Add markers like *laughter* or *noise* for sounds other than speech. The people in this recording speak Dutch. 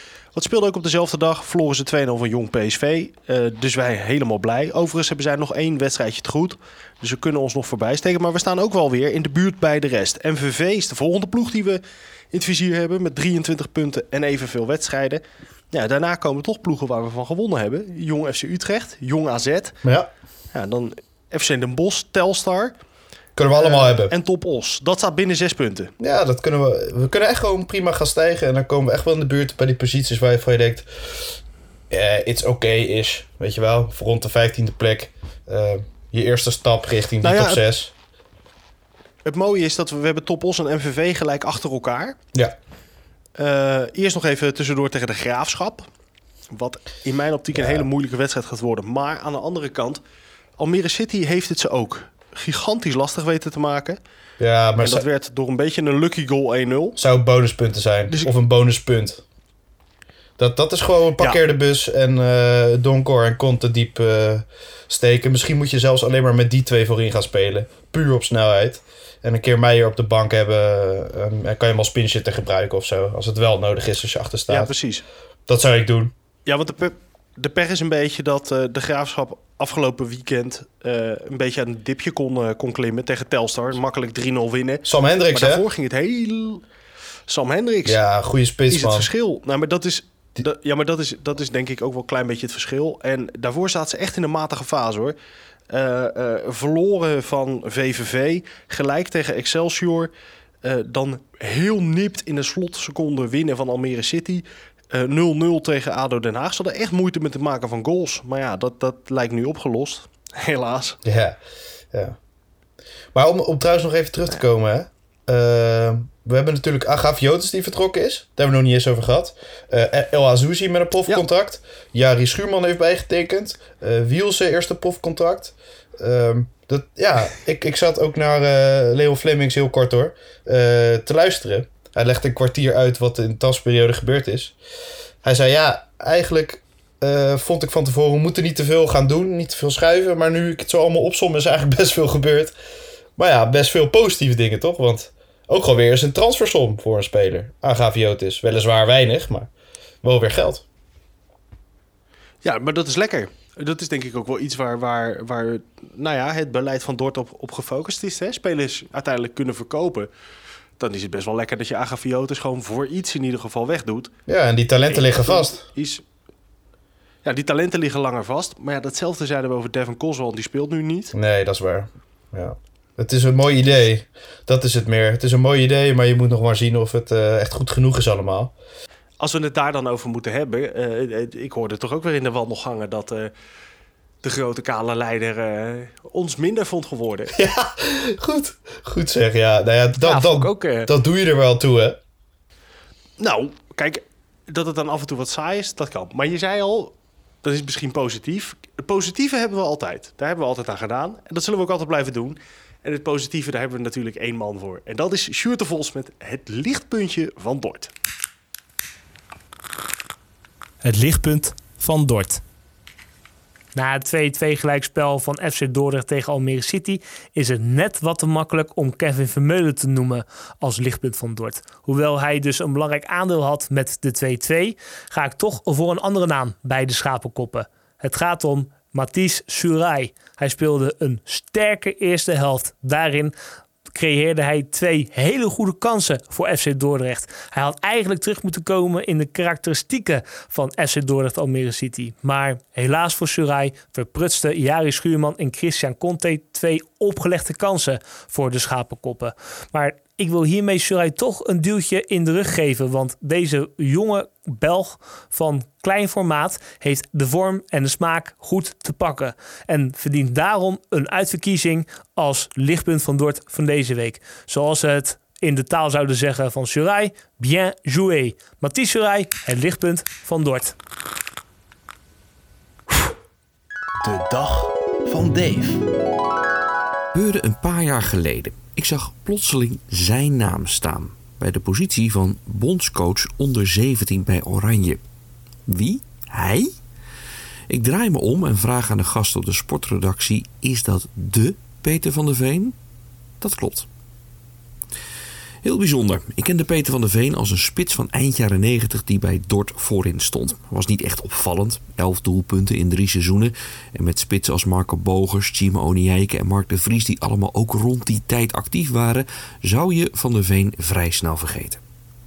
Wat speelde ook op dezelfde dag. Verloren ze 2-0 van Jong PSV. Eh, dus wij helemaal blij. Overigens hebben zij nog één wedstrijdje te goed. Dus we kunnen ons nog voorbij steken. Maar we staan ook wel weer in de buurt bij de rest. MVV is de volgende ploeg die we in het vizier hebben. Met 23 punten en evenveel wedstrijden. Ja, daarna komen toch ploegen waar we van gewonnen hebben. Jong FC Utrecht, Jong AZ. Ja, Ja, dan FC Den Bosch, Telstar kunnen we allemaal eh, hebben. en Top Os. Dat staat binnen zes punten. Ja, dat kunnen we. We kunnen echt gewoon prima gaan stijgen. En dan komen we echt wel in de buurt bij die posities waar je van je denkt. Ja, it's okay is. Weet je wel, voor rond de vijftiende plek. Eh, je eerste stap richting die Nou ja, top 6. Het mooie is dat we, we hebben Top Os en MVV gelijk achter elkaar. Ja. Eh, eerst nog even tussendoor tegen de Graafschap. Wat in mijn optiek een hele moeilijke wedstrijd gaat worden. Maar aan de andere kant, Almere City heeft het ze ook gigantisch lastig weten te maken. Ja, maar en dat werd door een beetje een lucky goal 1-0. zou bonuspunten zijn. Dus ik- Of een bonuspunt. Dat, dat is gewoon parkeer de bus en eh Donkor en Conte diep eh, steken. Misschien moet je zelfs alleen maar met die twee voorin gaan spelen. Puur op snelheid. En een keer Meijer op de bank hebben. eh, en kan je hem als pinchitter gebruiken of zo. Als het wel nodig is als je achter Ja, staat. precies. dat zou ik doen. Ja, want de, de pech is een beetje dat eh, de graafschap afgelopen weekend eh, een beetje aan het dipje kon, eh, kon klimmen tegen Telstar. Makkelijk 3-0 winnen. Sam Hendricks, maar hè? daarvoor ging het heel. Sam Hendricks Ja, goede is spits, het man. verschil. Nou, maar dat is. dat- ja, maar dat is, dat is denk ik ook wel een klein beetje het verschil. En daarvoor staat ze echt in een matige fase hoor. Verloren van VVV, gelijk tegen Excelsior. Dan heel nipt in de slotseconde winnen van Almere City. Eh, 0-0 tegen ADO Den Haag. Ze hadden echt moeite met het maken van goals. Maar ja, dat, dat lijkt nu opgelost. *laughs* Helaas. Ja, ja. Maar om, om trouwens nog even terug te komen, hè. Eh, we hebben natuurlijk Agafiotis die vertrokken is. Daar hebben we nog niet eens over gehad. Eh, El Azouzi met een profcontract. Jari Schuurman heeft bijgetekend. Eh Wielse eerste profcontract. Ehm, dat, ja, ik, ik zat ook naar eh Leo Flemings heel kort hoor. eh, te luisteren. Hij legde een kwartier uit wat in de transperiode gebeurd is. Hij zei ja, eigenlijk eh, vond ik van tevoren, we moeten niet te veel gaan doen, niet te veel schuiven. Maar nu ik het zo allemaal opsom, is eigenlijk best veel gebeurd. Maar ja, best veel positieve dingen toch? Want ook gewoon weer eens een transfersom voor een speler. Agaviotis. Weliswaar weinig, maar wel weer geld. Ja, maar dat is lekker. Dat is denk ik ook wel iets waar, waar, waar nou ja, het beleid van Dort op, op gefocust is. Hè? Spelers uiteindelijk kunnen verkopen. Dan is het best wel lekker dat je Agafiotis gewoon voor iets in ieder geval wegdoet. Ja, en die talenten liggen vast. Is, ja, die talenten liggen langer vast. Maar ja, datzelfde zeiden we over Devin Coswell. Die speelt nu niet. Nee, dat is waar. Ja. Het is een mooi idee. Dat is het meer. Het is een mooi idee, maar je moet nog maar zien of het eh, echt goed genoeg is allemaal. Als we het daar dan over moeten hebben. eh, eh, ik hoorde toch ook weer in de wandelgangen dat de grote kale leider eh, ons minder vond geworden. *laughs* Ja, goed. Goed zeg, ja. Nou ja, dat, Ja, dat, ook, eh, dat doe je er wel toe, hè? Nou, kijk, dat het dan af en toe wat saai is, dat kan. Maar je zei al, dat is misschien positief. Het positieve hebben we altijd. Daar hebben we altijd aan gedaan. En dat zullen we ook altijd blijven doen. En het positieve, daar hebben we natuurlijk één man voor. En dat is Sjoerd de Vos met het lichtpuntje van Dort. Het lichtpunt van Dort. Na het 2-2 gelijkspel van FC Dordrecht tegen Almere City is het net wat te makkelijk om Kevin Vermeulen te noemen als lichtpunt van Dort. Hoewel hij dus een belangrijk aandeel had met de 2-2, ga ik toch voor een andere naam bij de schapenkoppen. Het gaat om Mathies Surai. Hij speelde een sterke eerste helft. Daarin creëerde hij twee hele goede kansen voor FC Dordrecht. Hij had eigenlijk terug moeten komen in de karakteristieken van FC Dordrecht Almere City. Maar helaas voor Surai verprutste Jari Schuurman en Christian Conte twee opgelegde kansen voor de schapenkoppen. Maar ik wil hiermee Surai toch een duwtje in de rug geven. Want deze jonge Belg van klein formaat heeft de vorm en de smaak goed te pakken. En verdient daarom een uitverkiezing als lichtpunt van Dort van deze week. Zoals ze het in de taal zouden zeggen van Surai, bien joué. Mathieu Surai, het lichtpunt van Dort. De dag van Dave. Gebeurde een paar jaar geleden. Ik zag plotseling zijn naam staan bij de positie van bondscoach onder 17 bij Oranje. Wie? Hij? Ik draai me om en vraag aan de gast op de sportredactie: is dat de Peter van der Veen? Dat klopt. Heel bijzonder. Ik kende Peter van der Veen als een spits van eind jaren 90 die bij Dort voorin stond. Was niet echt opvallend. Elf doelpunten in drie seizoenen. En met spitsen als Marco Bogers, Chima Onijeike en Mark de Vries die allemaal ook rond die tijd actief waren, zou je van der Veen vrij snel vergeten.